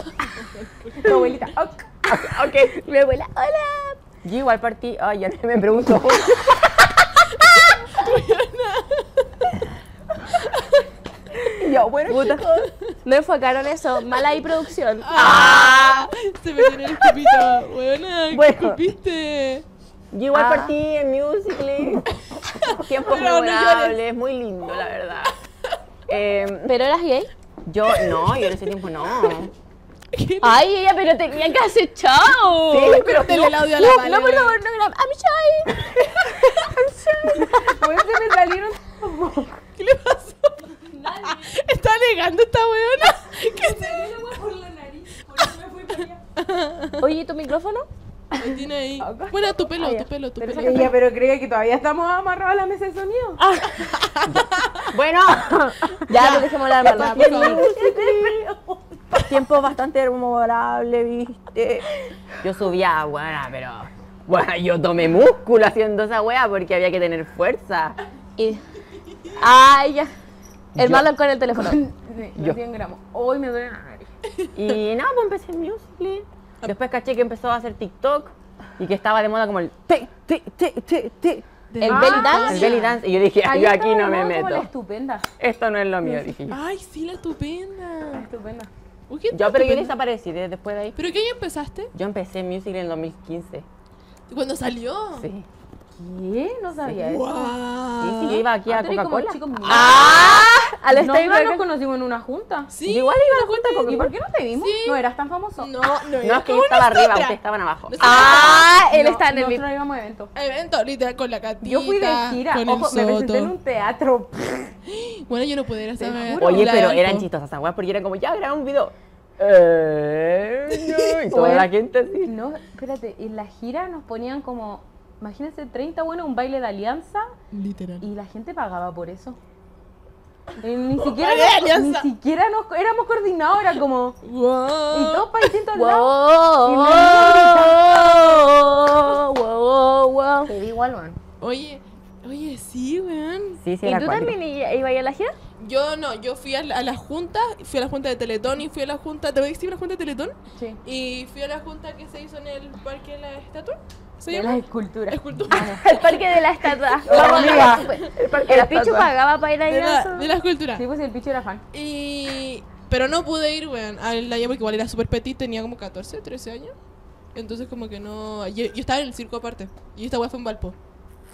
tu abuelita. ok. Ok. Mi abuela, hola. Yo igual partí. Ay, ya me pregunto. Y yo, bueno, chicos. No enfocaron eso. Mala ahí producción. ¡Ah! Se metió en el escupito. Buena, ¿qué Bueno. escupiste? Yo igual Ah. partí en Musical.ly. Tiempos Pero no memorables, muy lindo, la verdad. Eh, ¿Pero eras gay? yo, no, yo en ese tiempo no. Ay, ella, pero tenía que hacer chao. Sí, pero Dale el audio a la No, no, por favor, no grab. I'm shy. Pues se me salieron. ¿Qué le pasó? Está negando esta weona. ¿Qué se Oye, ¿tu micrófono? Lo tiene ahí? Bueno, tu pelo, tu pelo, tu pelo. Ella, pero cree que todavía estamos amarrados a la mesa de sonido. Bueno, Ya, no dejemos la verdad. Tiempos bastante memorables, viste. Yo subía, bueno, pero. Bueno, yo tomé músculo haciendo esa wea porque había que tener fuerza. Y... Ay, ya. El Yo- malo con el teléfono. Los 100 gramos. Hoy me duele la nariz. Y nada, pues empecé en Musical.ly. Después caché que empezó a hacer TikTok y que estaba de moda como el te, te. El Ah, belly El dance. belly dance. Y yo dije, Ahí yo aquí no me como la meto. estupenda. Esto no es lo mío, dije. Ay, sí, la estupenda. Estupenda. Uy, ¿qué Yo, pero yo desaparecí de- después de ahí. ¿Pero qué año empezaste? Yo empecé Musical.ly en el 2015. ¿Cuándo salió? Sí. ¿Qué? No sabía eso. ¡Wow! Sí, sí, yo iba aquí a Ah, como Coca-Cola. mío. ¡Ah! Al Steinberg. nos conocimos en una junta. Sí, Yo igual iba a la junta de ¿Y por qué no te vimos? Sí. No eras tan famoso. No, no, No, es que yo estaba arriba, ustedes estaban abajo. Ah, él No, está en el Nosotros íbamos a eventos. Evento, literal, con la catita, Yo fui de gira. con Ojo, el me presenté en un teatro. Bueno, yo no pude ir a esa vez. Oye, pero eran chistosas esas weas porque eran como, ya grabé un video. Eh, no, y toda la gente así. No, espérate, en la gira nos ponían como, imagínense, 30 buenos, un baile de alianza Literal. y la gente pagaba por eso. Eh, ni siquiera Baile de nos, ni siquiera nos éramos coordinados, era como y Wow. todos para distintos lados. Wow, Y wow, wow, wow. Te di igual, man. Oye, oye, sí, weón. Sí, sí, ¿Y tú cuático. también ibas a la gira? Yo no, yo fui a la, a la junta, fui a la junta de Teletón y fui a la junta, ¿te voy a decir la junta de Teletón? Sí. Y fui a la junta que se hizo en el Parque de la Estatua. ¿Se De llama? las esculturas. Escultura. El parque de la estatua. Hola, amiga. El pichu pagaba para ir a De la, de la escultura. Sí, pues el picho era fan. Y... Pero no pude ir, weón, a la porque igual era súper petit, tenía como 14, 13 años. Entonces como que no... Yo, yo estaba en el circo aparte. Y esta weá fue en Valpo.